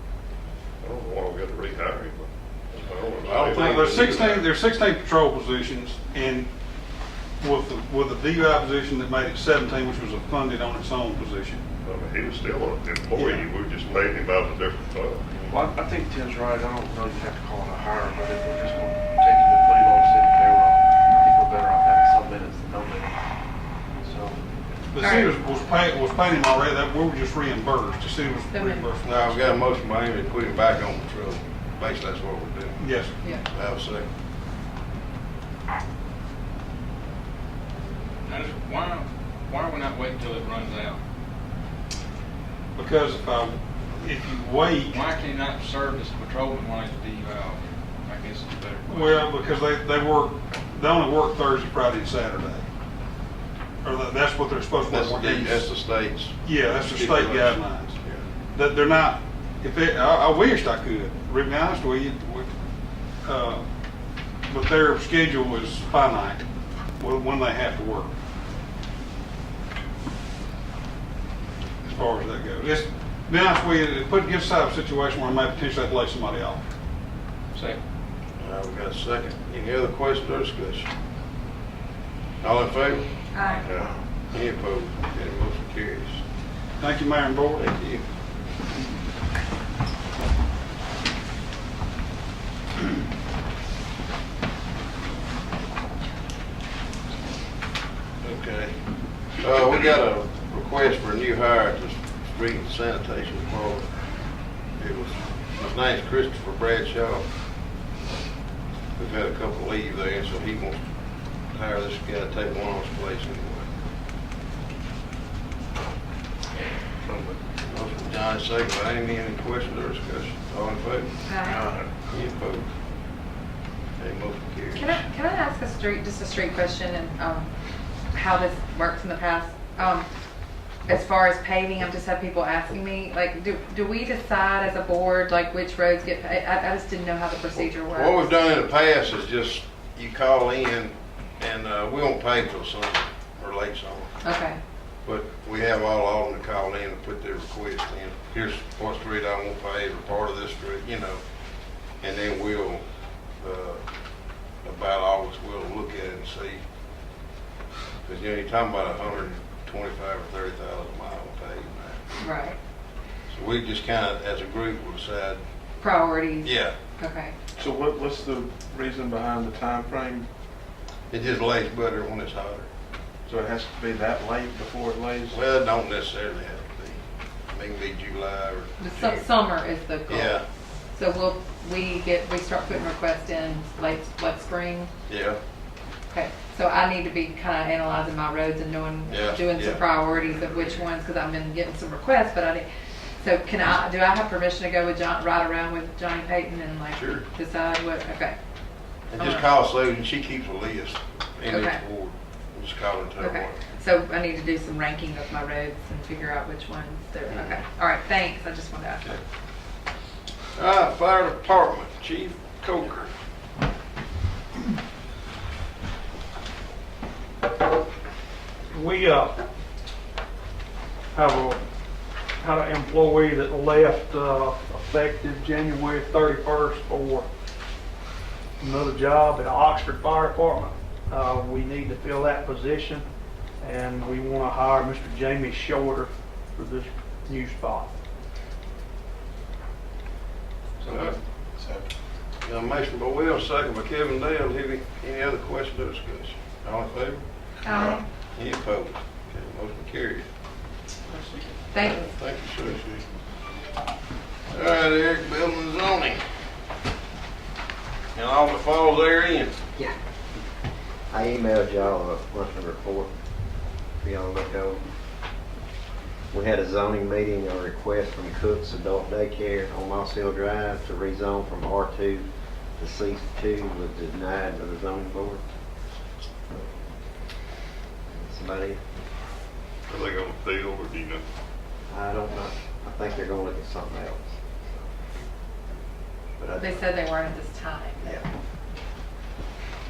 don't know why we got to rehire him. but I don't know. I don't think, there's sixteen, there's sixteen patrol positions, and with, the- with the DUI position that made it seventeen, which was a funded on its own position. I mean, He was still an employee, we were just paying him out of a different fund. Well, I I think Tim's right. I don't know if you have to call it a hire, but if we're just going to take it and put it on city payroll, I think we're better off having some minutes than no minutes. So, The city was, was paying, was paying him already, that, we were just reimbursed, the city was They were- reimbursed. Now, we got a motion by him to put him back on patrol. Basically, that's what we're doing. Yes, Yeah, I would say. Now, just why, why are we not waiting till it runs out? because if I, if you wait, Why can you not serve as a patrolman while he's DUI? I guess is a better question. well, because they, they work, they only work Thursday, Friday, and Saturday. Or that, that's what they're supposed to That's work. the, that's the state's. Yeah, that's the state guidelines. Yeah. that they're not, if it, I, I wished I could, to be honest with you, with, uh, but their schedule is finite, when, when they have to work. As far as that goes. It's, to be honest with you, it put, gets out of a situation where I may potentially have to lay somebody off. Second. All right, Uh, we got a second. Any other questions or discussion? All in favor? aye. Yeah. Any opposed? Any motion carries? Thank you, Mayor and Board. Thank you. Okay. Uh, we got a request for a new hire at the street and sanitation department. It was, his name's Christopher Bradshaw. We've had a couple leave there, so he wants to hire this guy to take one of his place anyway. Motion by Johnny, second by Amy, any questions or discussion? All in favor? Aye. Any opposed? Any motion carries? Can I, can I ask a straight, just a straight question and, um, how this works in the past? Um, as far as paving, I've just had people asking me, like, do, do we decide as a board, like, which roads get paved? I, I just didn't know how the procedure works. What we've done in the past is just, you call in, and uh, we won't pay till summer or late summer. Okay, But we have all of them to call in and put their request in. Here's what street I won't pay, or part of this street, you know. And then we'll, uh, about August, we'll look at it and see. Because, you know, you're talking about a hundred and twenty-five or thirty thousand mile paved now. right. So we just kind of, as a group, will decide, Priorities? yeah, Okay, so what, what's the reason behind the time frame? it just lays better when it's hotter. So it has to be that late before it lays? Well, it don't necessarily have to be. It can be July or. the su- summer is the goal. Yeah, So we'll, we get, we start putting requests in late, late spring? yeah, Okay, so I need to be kind of analyzing my roads and knowing, Yeah, doing some yeah. priorities of which ones, because I've been getting some requests, but I didn't. So can I, do I have permission to go with John, ride around with Johnny Payton and like Sure. decide what, okay, and just Alright. call Susan, she keeps a list in Okay. each ward, just call her to her okay. one. So I need to do some ranking of my roads and figure out which ones they're, okay, Mm-hmm. all right, thanks, I just wanted to ask. that. All right, fire department, Chief Coker. we uh, have a, had an employee that left uh, effective January 31st for another job at Oxford Fire Department. Uh, We need to fill that position, and we want to hire Mr. Jamie Shorter for this new spot. Got a motion by Will, second by Kevin Dale, any, any other questions or discussion? All in favor? Um, Any opposed? Okay, motion carries. Thank, Thank you, sir. All right, Eric, building and zoning. And all the falls therein. Yeah. I emailed y'all uh, a monthly report, if y'all look over. We had a zoning meeting, a request from Cook's Adult Daycare on Moss Hill Drive to rezone from R2 to C2 was denied by the zoning board. Somebody, Are they gonna appeal or do you know? I don't know, I think they're gonna look at something else. But I- they said they weren't at this time. Yeah,